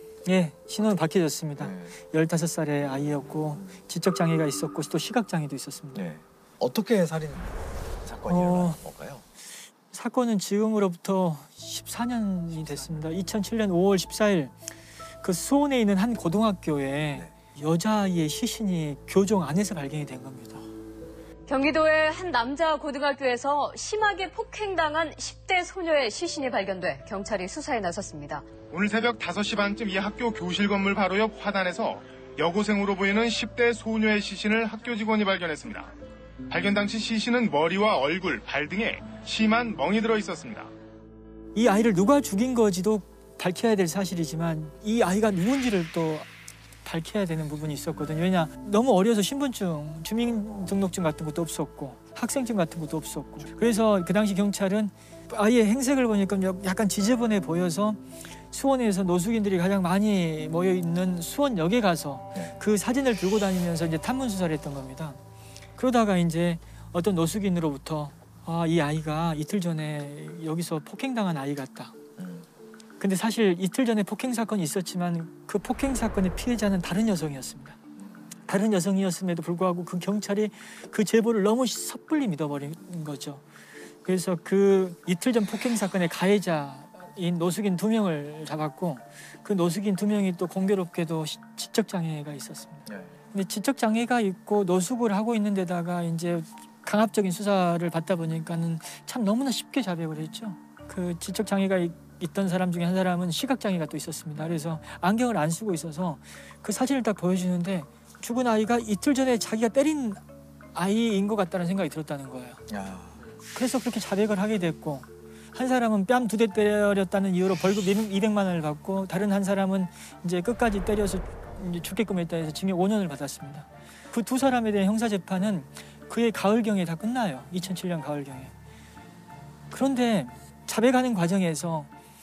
예 신원은 밝혀졌습니다. 네. 15살의 아이였고 지적 장애가 있었고 또 시각 장애도 있었습니다. 네. 어떻게 살인 사건이 어. 일어난 건가요? 사건은 지금으로부터 14년이 됐습니다. 2007년 5월 14일 그 수원에 있는 한 고등학교에 여자아이의 시신이 교정 안에서 발견이 된 겁니다. 경기도의 한 남자 고등학교에서 심하게 폭행당한 10대 소녀의 시신이 발견돼 경찰이 수사에 나섰습니다. 오늘 새벽 5시 반쯤 이 학교 교실 건물 바로 옆 화단에서 여고생으로 보이는 10대 소녀의 시신을 학교 직원이 발견했습니다. 발견 당시 시신은 머리와 얼굴, 발 등에 심한 멍이 들어 있었습니다. 이 아이를 누가 죽인 거지도 밝혀야 될 사실이지만 이 아이가 누군지를 또 밝혀야 되는 부분이 있었거든요. 왜냐 너무 어려서 신분증, 주민등록증 같은 것도 없었고 학생증 같은 것도 없었고 그래서 그 당시 경찰은 아이의 행색을 보니까 약간 지저분해 보여서 수원에서 노숙인들이 가장 많이 모여 있는 수원역에 가서 네. 그 사진을 들고 다니면서 이제 탐문 수사를 했던 겁니다. 그러다가 이제 어떤 노숙인으로부터 아, 이 아이가 이틀 전에 여기서 폭행당한 아이 같다. 음. 근데 사실 이틀 전에 폭행 사건이 있었지만 그 폭행 사건의 피해자는 다른 여성이었습니다. 다른 여성이었음에도 불구하고 그 경찰이 그 제보를 너무 섣불리 믿어버린 거죠. 그래서 그 이틀 전 폭행 사건의 가해자인 노숙인 두 명을 잡았고 그 노숙인 두 명이 또 공교롭게도 시- 지적 장애가 있었습니다. 네. 근데 지적 장애가 있고 노숙을 하고 있는 데다가 이제 강압적인 수사를 받다 보니까는 참 너무나 쉽게 자백을 했죠. 그 지적 장애가 있- 있던 사람 중에 한 사람은 시각 장애가 또 있었습니다. 그래서 안경을 안 쓰고 있어서 그 사진을 딱 보여주는데 죽은 아이가 이틀 전에 자기가 때린 아이인 것 같다는 생각이 들었다는 거예요. 야. 그래서 그렇게 자백을 하게 됐고 한 사람은 뺨 두 대 때렸다는 이유로 벌금 200만 원을 받고 다른 한 사람은 이제 끝까지 때려서 이제 죽게끔 했다 해서 징역 5년을 받았습니다. 그 두 사람에 대한 형사 재판은 그의 가을경에 다 끝나요. 2007년 가을경에. 그런데 자백하는 과정에서